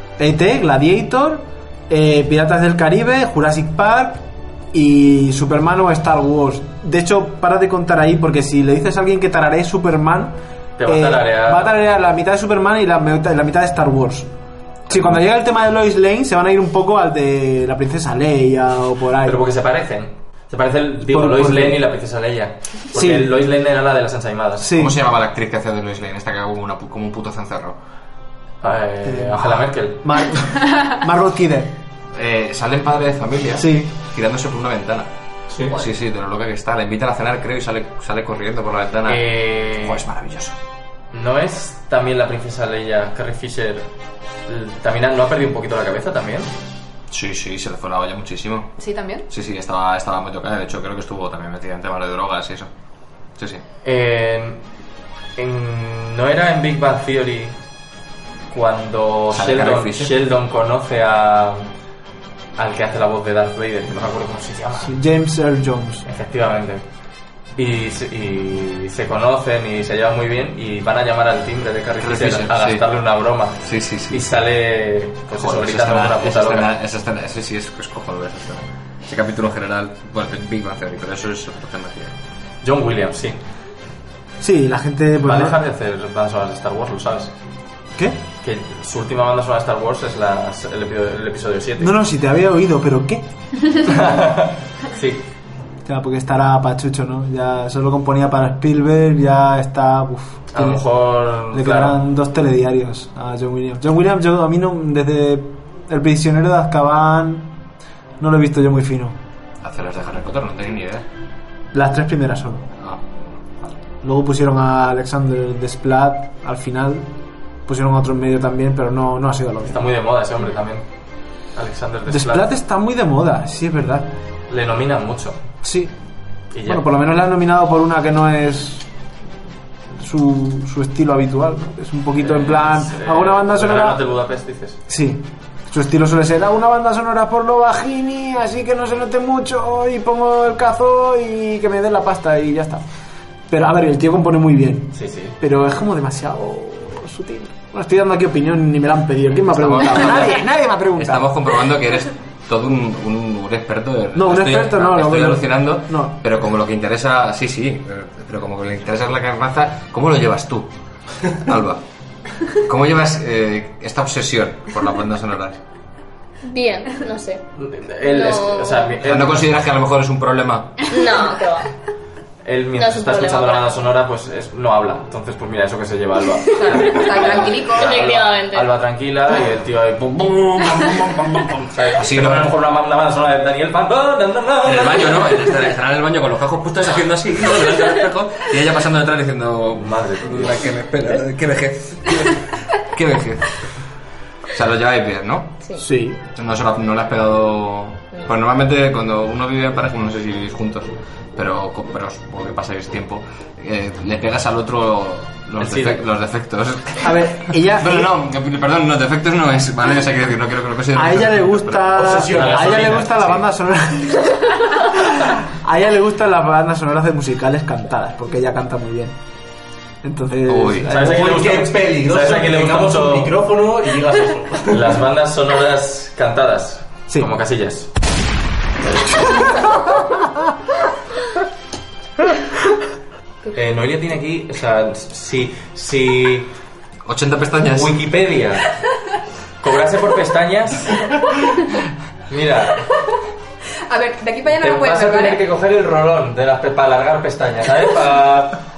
ET, Gladiator, eh, Piratas del Caribe, Jurassic Park y Superman o Star Wars. De hecho, para de contar ahí, porque si le dices a alguien que tararé Superman, Te eh, va a tararear. va a tararear la mitad de Superman y la, me- la mitad de Star Wars. Sí, cuando llega el tema de Lois Lane se van a ir un poco al de la princesa Leia o por ahí. Pero porque se parecen. Se parece, el, digo, Por- Lois por- Lane y la princesa Leia. Porque Sí. Lois Lane era la de las ensaimadas. Sí. ¿Cómo se llamaba la actriz que hacía de Lois Lane? Esta que hago una, pu- como un puto cencerro. Eh, Angela Merkel. Mar- Margot Kidder. Eh, salen padres de familia Sí. tirándose por una ventana. Sí. sí, sí, de lo loca que está. La invitan a cenar, creo, y sale, sale corriendo por la ah, ventana. Eh, pues Buah, es maravilloso. ¿No es también la princesa Leia, Carrie Fisher? l- También ha- no ha perdido un poquito la cabeza también. Sí, sí, se le fue la olla muchísimo. Sí, también. Sí, sí, estaba, estaba muy tocada. De hecho, creo que estuvo también metida en temas de drogas y eso. Sí, sí. Eh, en- ¿No era en Big Bang Theory cuando ¿Sale Carrie Sheldon, Fisher? Sheldon conoce a, al que hace la voz de Darth Vader? que No me acuerdo cómo se llama. James Earl Jones. Efectivamente. Y, se- y se conocen y se llevan muy bien y van a llamar al timbre de Carrie Carrie Fisher Fisher, a sí. gastarle una broma. Sí, sí, sí. Y sale pues, eso, Joder, esa gritando como escena- una esa puta loca. escena- esa escena- sí, sí, es, es cojonuda esa escena. Ese capítulo en general, bueno, el Big Bang Theory, pero eso es otro tema que- John Williams, sí. Sí, la gente. pues, Va a no- dejar de hacer bandas sonoras de Star Wars, lo sabes. ¿Qué? Que su última banda sonora de Star Wars es la- el, episodio, el episodio 7. No, no, si te había oído, pero ¿qué? Sí. Ya, porque estará pachucho, ¿no? Ya solo componía para Spielberg, ya está. Uf, A lo mejor. claro. Le quedarán dos telediarios a John Williams. John Williams, yo, a mí no, desde El prisionero de Azkaban, no lo he visto yo muy fino. hacer las de Harry Potter, no tenía ni idea. Las tres primeras solo. Ah, Luego pusieron a Alexander Desplat al final. Pusieron a otro en medio también, pero no, no ha sido lo Está mismo. muy de moda ese hombre también. Alexander Desplat. Desplat está muy de moda, sí, es verdad. Le nominan mucho. Sí. Y ya. Bueno, por lo menos la han nominado por una que no es su, su estilo habitual. ¿no? Es un poquito en plan. Eh, A una banda el sonora. verano del Budapest, dices. Sí. Su estilo suele ser a una banda sonora por lo bajini, así que no se note mucho y pongo el cazo y que me den la pasta y ya está. Pero a ver, el tío compone muy bien, Sí, sí. pero es como demasiado sutil. No estoy dando aquí opinión ni me la han pedido. ¿Quién me ha Estamos- preguntado? nadie, nadie me ha preguntado. Estamos comprobando que eres todo un, un- un experto. de- No, un estoy- experto no, no, Estoy bueno. alucinando, No. pero como lo que interesa, sí, sí, eh, pero como que le interesa es la carnaza, ¿cómo lo llevas tú, Alba? ¿Cómo llevas eh, esta obsesión por las bandas sonoras? Bien, no sé. Él es. No. O sea, mi- O sea, él, ¿No consideras que a lo mejor es un problema? No, que va. él mientras No es un está escuchando problema. la banda sonora, pues es- no habla. Entonces, pues mira, eso que se lleva Alba. Claro, está ahí tranquilico. Efectivamente. Alba, Alba tranquila y el tío ahí. Pum, pum, pum, pum, pum, pum, pum, ¿sabes? Así Pero no. a lo mejor una, una banda sonora de Daniel Pan. En el baño, ¿no? Estará en el baño con los cascos puestos haciendo así, ¿no? delante del espejo, y ella pasando detrás diciendo, Madre mía. que me espera, ¿eh? qué vejez, qué vejez, qué vejez. O sea, lo lleváis bien, ¿no? Sí. No, se lo, no le has pegado... Pues normalmente cuando uno vive en pareja, no sé si vivís juntos, pero, co- pero supongo que pasáis tiempo, eh, le pegas al otro los, Sí. defec- los defectos. A ver, ella. Bueno, no, perdón, los defectos no es, ¿vale? O sea, quiero decir, no quiero que lo considere. eh, A ella le gusta. Obsesión, A ella le gasolina, gusta la sí. banda sonora. a ella le gustan las bandas sonoras de musicales cantadas, porque ella canta muy bien. Entonces. Uy. ¿Sabes a quién le gusta mucho? ¿Sabes a quién le gusta mucho? micrófono y digas eso. Las bandas sonoras cantadas. Sí. Como casillas. Eh, Noelia tiene aquí, o sea, si, si 80 pestañas. Wikipedia cobrase por pestañas, mira, A ver, de aquí para allá te no me puedes ¿eh? vas a ver, tener que ¿vale? coger el rolón de las, para alargar pestañas, ¿sabes? Pa-